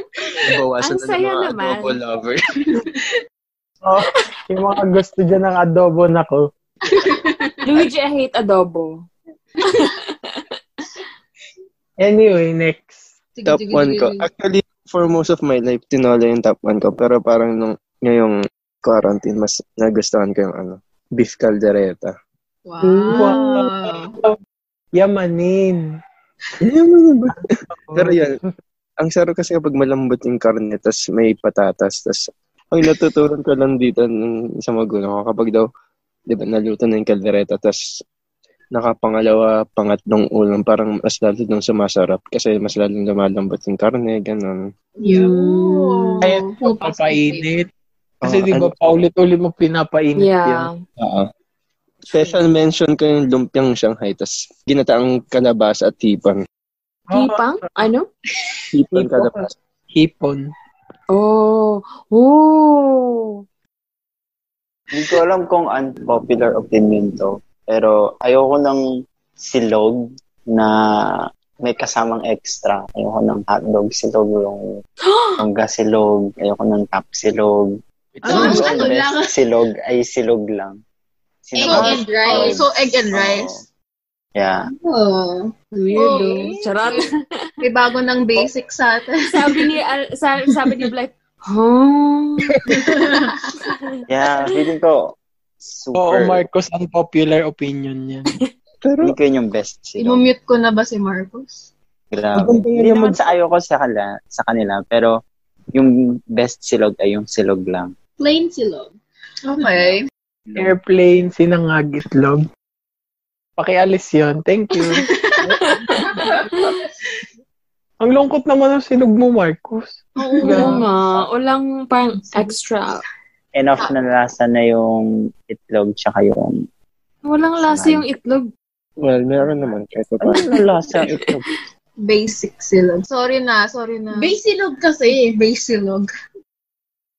Bawasan Ang saya na ng mga naman. adobo lover. Oh, yung mga gusto dyan ng adobo na ko. Luigi, I hate adobo. Anyway, next. top 1 ko. Actually, for most of my life, tinola yung top 1 ko. Pero parang nung ngayong quarantine, mas nagustuhan ko yung ano, beef caldereta. Wow. Yamanin. Oh. Pero yun, ang sarap kasi kapag malambot yung karne, tas may patatas, tas ang natutunan ko lang dito ng isang magulang ko kapag daw, di ba, naluto na yung kaldereta, tas nakapangalawa, pangatlong ulam, parang mas lalo nung sumasarap kasi mas lalong lumalambot yung karne, ganun. Yeah. Mm. Kaya papainit. Kasi Oo, di ba, ano- paulit-ulit mo pinapainit yan. Yeah. Oo. Special mention ko yung lumpiang Shanghai, tas ginataang kalabasa at hipon. Tipang? Ano? Hipon. Hipon kalabasa. Hipon. Oh. Oh. Hindi ko alam kung unpopular opinion to. Pero ayoko ng silog na may kasamang extra. Ayoko ng hotdog silog, yung tongga silog, ayoko ng tap silog. Ah, Ang ano best lang? silog ay silog lang. Egg Sinabang- and rice. oh, So, egg and Oo. rice. Yeah. Oh. Weirdo. Charot. May bago ng basic sa atin. sabi ni, Al- sa- sabi ni Black, huh? Yeah, feeling Oo, ko Oh, super. Marcos, ang popular opinion niya. Hindi ko yun yung best silog. Imumute ko na ba si Marcos? Grabe. Maganda yun Hindi naman naman. sa ayoko sa kanila, sa kanila, pero yung best silog ay yung silog lang. Plain silog. Okay. Airplane, sinangag, itlog. Pakialis yun. Thank you. ang lungkot naman ng silog mo, Marcos. Oo nga. Walang parang extra. Enough na lasa na yung itlog tsaka yung Walang lasa yung itlog. Well, meron naman. Kahit pa ano paano. yung lasa ng itlog? Basic silog. Sorry na, sorry na. Basilog kasi. Basilog.